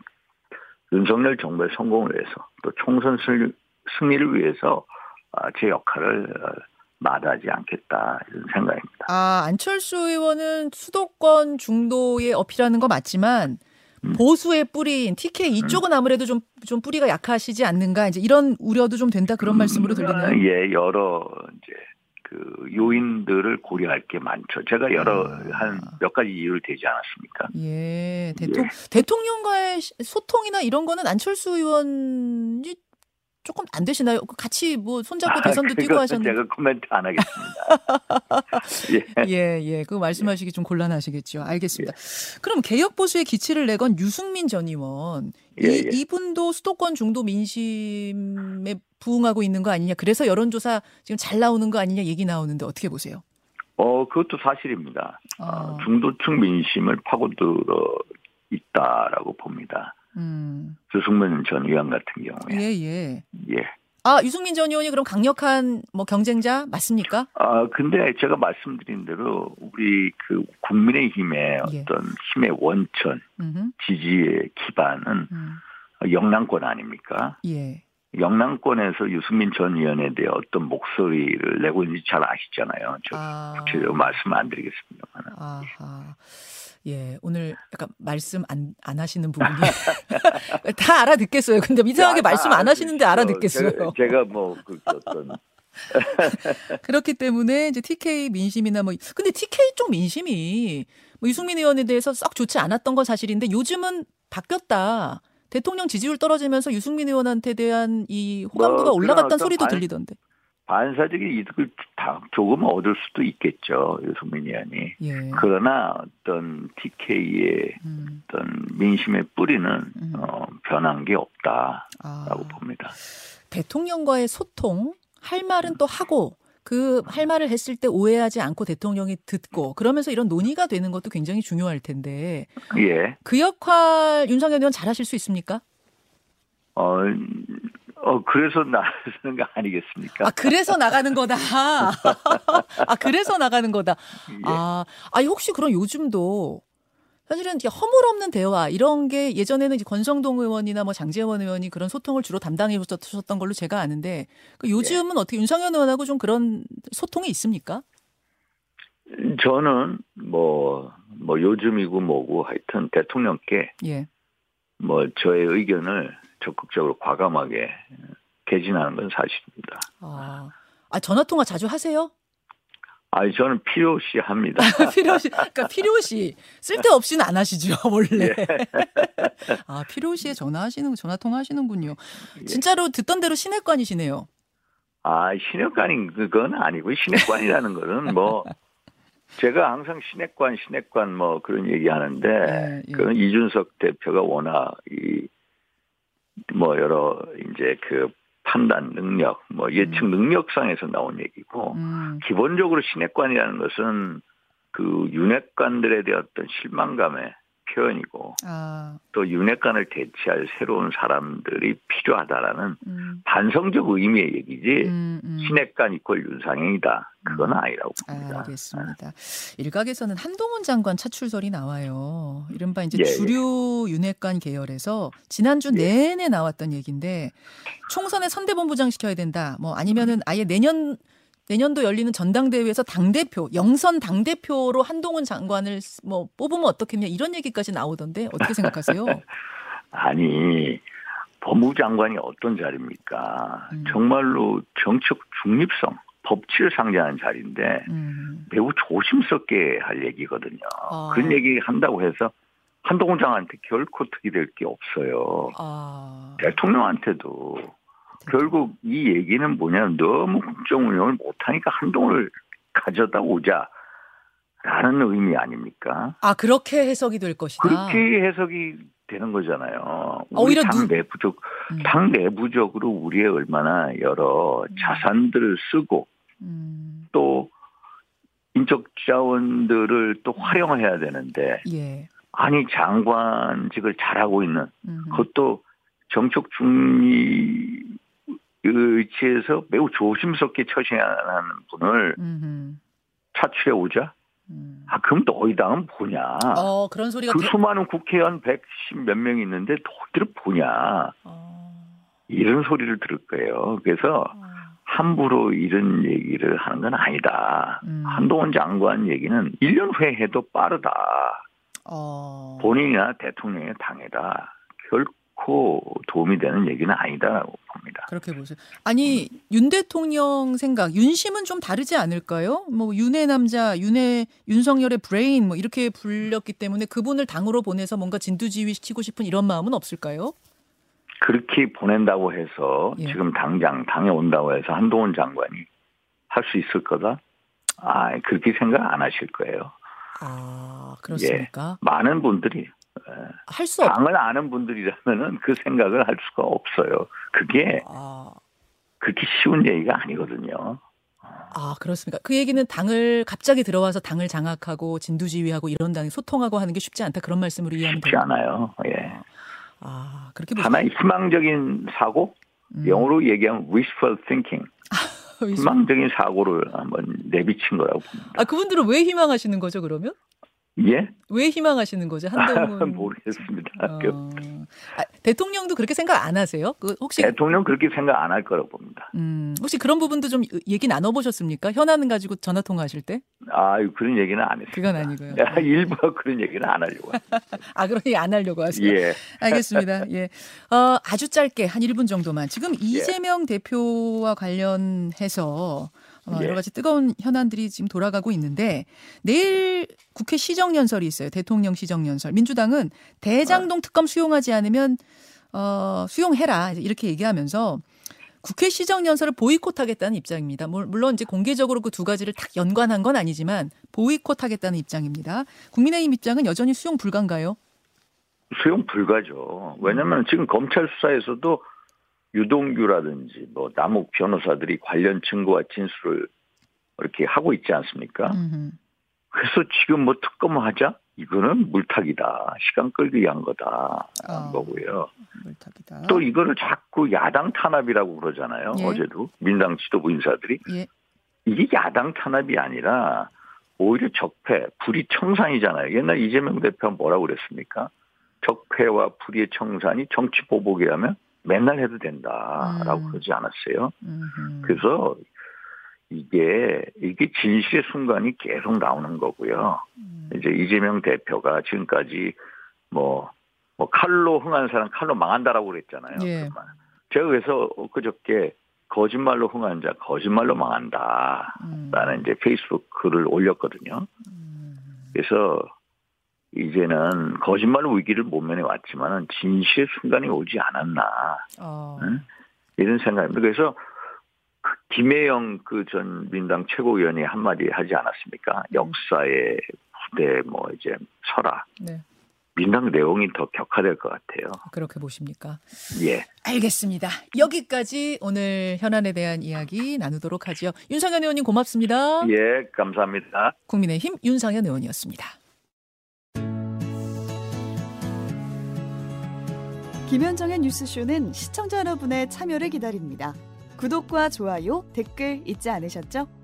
윤석열 정부의 성공을 위해서 또 총선 승리- 승리를 위해서 아, 제 역할을 어, 마다하지 않겠다 이런 생각입니다. 아, 안철수 의원은 수도권 중도에 어필하는 거 맞지만 음. 보수의 뿌리인 TK 이쪽은 아무래도 좀, 좀 뿌리가 약하시지 않는가 이제 이런 우려도 좀 된다 그런 말씀으로 들리네요. 예, 여러 이제 그 요인들을 고려할 게 많죠. 제가 여러 아. 한몇 가지 이유를 대지 않았습니까? 예, 대통, 대통령과의 시- 소통이나 이런 거는 안철수 의원이 조금 안 되시나요? 같이 뭐 손잡고 대선도 뛰고 그것은 하셨는데. 제가 코멘트 안 하겠습니다. 예. 예, 예. 그거 말씀하시기 좀 곤란하시겠죠. 알겠습니다. 그럼 개혁 보수의 기치를 내건 유승민 전 의원. 예, 이, 예. 이분도 수도권 중도 민심에 부응하고 있는 거 아니냐. 그래서 여론조사 지금 잘 나오는 거 아니냐 얘기 나오는데 어떻게 보세요? 어, 그것도 사실입니다. 아. 어, 중도층 민심을 파고들어 있다라고 봅니다. 음. 유승민 전 의원 같은 경우에 예, 예. 예. 아, 유승민 전 의원이 그럼 강력한 뭐 경쟁자 맞습니까? 아 근데 제가 말씀드린 대로 우리 그 국민의힘의 예. 어떤 힘의 원천 음흠. 지지의 기반은 음. 영남권 아닙니까? 예. 영남권에서 유승민 전 의원에 대해 어떤 목소리를 내고 있는지 잘 아시잖아요. 저 아. 구체적으로 말씀 안 드리겠습니다만. 아하. 예, 오늘 약간 말씀 안, 안 하시는 부분이 다 알아듣겠어요. 근데 이상하게 말씀 안 하시는데 알아듣겠어요. 제가, 제가 뭐, 그, 어떤, 그렇기 때문에 이제 TK 민심이나 뭐 근데 TK 쪽 민심이 뭐 유승민 의원에 대해서 썩 좋지 않았던 건 사실인데 요즘은 바뀌었다. 대통령 지지율 떨어지면서 유승민 의원한테 대한 이 호감도가 뭐, 올라갔다는 소리도 들리던데. 반사적인 이득을 다 조금 얻을 수도 있겠죠. 유승민 의원이. 예. 그러나 어떤 TK의 음, 어떤 민심의 뿌리는, 음. 어, 변한 게 없다라고 아, 봅니다. 대통령과의 소통 할 말은 또 하고 그 할 말을 했을 때 오해하지 않고 대통령이 듣고 그러면서 이런 논의가 되는 것도 굉장히 중요할 텐데 예. 그 역할 윤석열 의원 잘하실 수 있습니까? 어, 어, 그래서 나서는 거 아니겠습니까? 아 그래서 나가는 거다. 아 그래서 나가는 거다. 예. 아, 아니 혹시 그럼 요즘도 사실은 이제 허물없는 대화 이런 게 예전에는 이제 권성동 의원이나 뭐 장재원 의원이 그런 소통을 주로 담당해 주셨던 걸로 제가 아는데 그 요즘은 어떻게 윤석열 의원하고 좀 그런 소통이 있습니까? 저는 뭐, 뭐 요즘이고 뭐고 하여튼 대통령께 예. 뭐 저의 의견을 적극적으로 과감하게 개진하는 건 사실입니다. 아, 아 전화 통화 자주 하세요? 아니 저는 필요시 합니다. 필요시, 그러니까 필요시 쓸데 없이는 안 하시죠 원래. 예. 아 필요시에 전화하시는 전화 통화하시는군요. 예. 진짜로 듣던 대로 시내관이시네요. 아 신핵관인 그건 아니고 신핵관이라는 거는 뭐 제가 항상 신핵관 신핵관 뭐 그런 얘기하는데 예, 예. 그건 이준석 대표가 워낙 이 뭐 여러 이제 그 판단 능력 뭐 예측 능력상에서 나온 얘기고 음, 기본적으로 신핵관이라는 것은 그 윤핵관들에 대한 어떤 실망감의 표현이고 아, 또 윤핵관을 대체할 새로운 사람들이 필요하다라는 음, 반성적 의미의 얘기지 음, 음. 신핵관 이퀄 윤상행이다 그건 음. 아니라고 아, 봅니다. 알겠습니다. 일각에서는 한동훈 장관 차출설이 나와요. 이른바 이제 예, 예. 주류 윤핵관 계열에서 지난주 내내 나왔던 얘기인데 총선에 선대본부장 시켜야 된다. 뭐 아니면은 아예 내년 내년도 열리는 전당대회에서 당 대표 영선 당 대표로 한동훈 장관을 뭐 뽑으면 어떻겠냐 이런 얘기까지 나오던데 어떻게 생각하세요? 아니 법무장관이 어떤 자리입니까? 음. 정말로 정책 중립성, 법치를 상징하는 자리인데 음, 매우 조심스럽게 할 얘기거든요. 아. 그런 얘기 한다고 해서 한동훈 장한테 결코 득이 될 게 없어요. 아, 대통령한테도 결국 이 얘기는 뭐냐면 너무 국정 운영을 못하니까 한동훈을 가져다 오자. 라는 의미 아닙니까? 아 그렇게 해석이 될 것이다. 그렇게 해석이 되는 거잖아요. 우리 아. 오히려 당 누- 내부적, 음, 당 내부적으로 우리의 얼마나 여러 자산들을 쓰고 음, 또 인적 자원들을 또 활용해야 되는데 예. 아니 장관직을 잘하고 있는 음. 그것도 정책 중립 의치에서 매우 조심스럽게 처신하는 분을 음흠. 차출해 오자. 음. 아 그럼 너희 당은 뭐냐? 어 그런 소리가 그 대- 수많은 국회의원 110 몇명 있는데 너희들 뭐냐? 어, 이런 소리를 들을 거예요. 그래서 어, 함부로 이런 얘기를 하는 건 아니다. 음. 한동훈 장관 얘기는 1년 후에 해도 빠르다. 어. 본인이나 대통령의 당에다 결코 도움이 되는 얘기는 아니다라고 봅니다. 그렇게 보세요. 아니 윤 대통령 생각 윤심은 좀 다르지 않을까요? 뭐 윤의 남자, 윤의 윤석열의 브레인 뭐 이렇게 불렸기 때문에 그분을 당으로 보내서 뭔가 진두지휘 시키고 싶은 이런 마음은 없을까요? 그렇게 보낸다고 해서 예. 지금 당장 당에 온다고 해서 한동훈 장관이 할 수 있을 거다? 아, 그렇게 생각 안 하실 거예요. 아 그렇습니까? 많은 분들이 할수 없. 당을 아는 분들이라면은 그 생각을 할 수가 없어요. 그게 아, 그렇게 쉬운 얘기가 아니거든요. 아 그렇습니까? 그 얘기는 당을 갑자기 들어와서 당을 장악하고 진두지휘하고 이런 당에 소통하고 하는 게 쉽지 않다 그런 말씀으로 이해하면 쉽지. 않아요. 예. 아, 그렇게 하나의 희망적인 사고, 음. 영어로 얘기하면 wishful thinking. 희망적인 사고를 한번 내비친 거라고 봅니다. 아, 그분들은 왜 희망하시는 거죠, 그러면? 예? 왜 희망하시는 거죠? 한동훈 모르겠습니다. 어... 아, 대통령도 그렇게 생각 안 하세요? 그 혹시 대통령 그렇게 생각 안 할 거라고 봅니다. 음, 혹시 그런 부분도 좀 얘기 나눠 보셨습니까? 현안 가지고 전화 통화하실 때? 아, 그런 얘기는 안 했어요. 그건 아니고요. 일부 그런 얘기는 안 하려고. 아, 그런 얘기 안 하려고 하세요? 예. 알겠습니다. 예. 어, 아주 짧게 한 1분 정도만. 지금 이재명 예. 대표와 관련해서 어, 여러 가지 뜨거운 현안들이 지금 돌아가고 있는데 내일 국회 시정연설이 있어요. 대통령 시정연설. 민주당은 대장동 특검 수용하지 않으면 어, 수용해라 이렇게 얘기하면서 국회 시정연설을 보이콧하겠다는 입장입니다. 물론 이제 공개적으로 그 두 가지를 딱 연관한 건 아니지만 보이콧하겠다는 입장입니다. 국민의힘 입장은 여전히 수용 불가인가요? 수용 불가죠. 왜냐하면 지금 검찰 수사에서도 유동규라든지 뭐 남욱 변호사들이 관련 증거와 진술을 이렇게 하고 있지 않습니까? 음흠. 그래서 지금 뭐 특검하자? 이거는 물타기다. 시간 끌기 위한 거다. 어, 거고요. 물타기다. 또 이거를 자꾸 야당 탄압이라고 그러잖아요. 예. 어제도 민당 지도부 인사들이. 예. 이게 야당 탄압이 아니라 오히려 적폐, 불의 청산이잖아요. 옛날 이재명 대표가 뭐라고 그랬습니까? 적폐와 불의의 청산이 정치 보복이라면 맨날 해도 된다라고 음. 그러지 않았어요. 음흠. 그래서 이게 이게 진실의 순간이 계속 나오는 거고요. 음. 이제 이재명 대표가 지금까지 뭐, 뭐 칼로 흥한 사람 칼로 망한다라고 그랬잖아요. 예. 제가 그래서 그저께 거짓말로 흥한 자 거짓말로 망한다라는 음. 이제 페이스북 글을 올렸거든요. 음. 그래서 이제는 거짓말로 위기를 모면해 왔지만은 진실의 순간이 오지 않았나 어. 응? 이런 생각입니다. 그래서 그 김혜영 그 전 민당 최고위원이 한마디 하지 않았습니까? 음. 역사의 후대 뭐 이제 설화. 네. 민당 내용이 더 격화될 것 같아요. 그렇게 보십니까? 예. 알겠습니다. 여기까지 오늘 현안에 대한 이야기 나누도록 하죠. 윤상현 의원님 고맙습니다. 예, 감사합니다. 국민의힘 윤상현 의원이었습니다. 김현정의 뉴스쇼는 시청자 여러분의 참여를 기다립니다. 구독과 좋아요, 댓글 잊지 않으셨죠?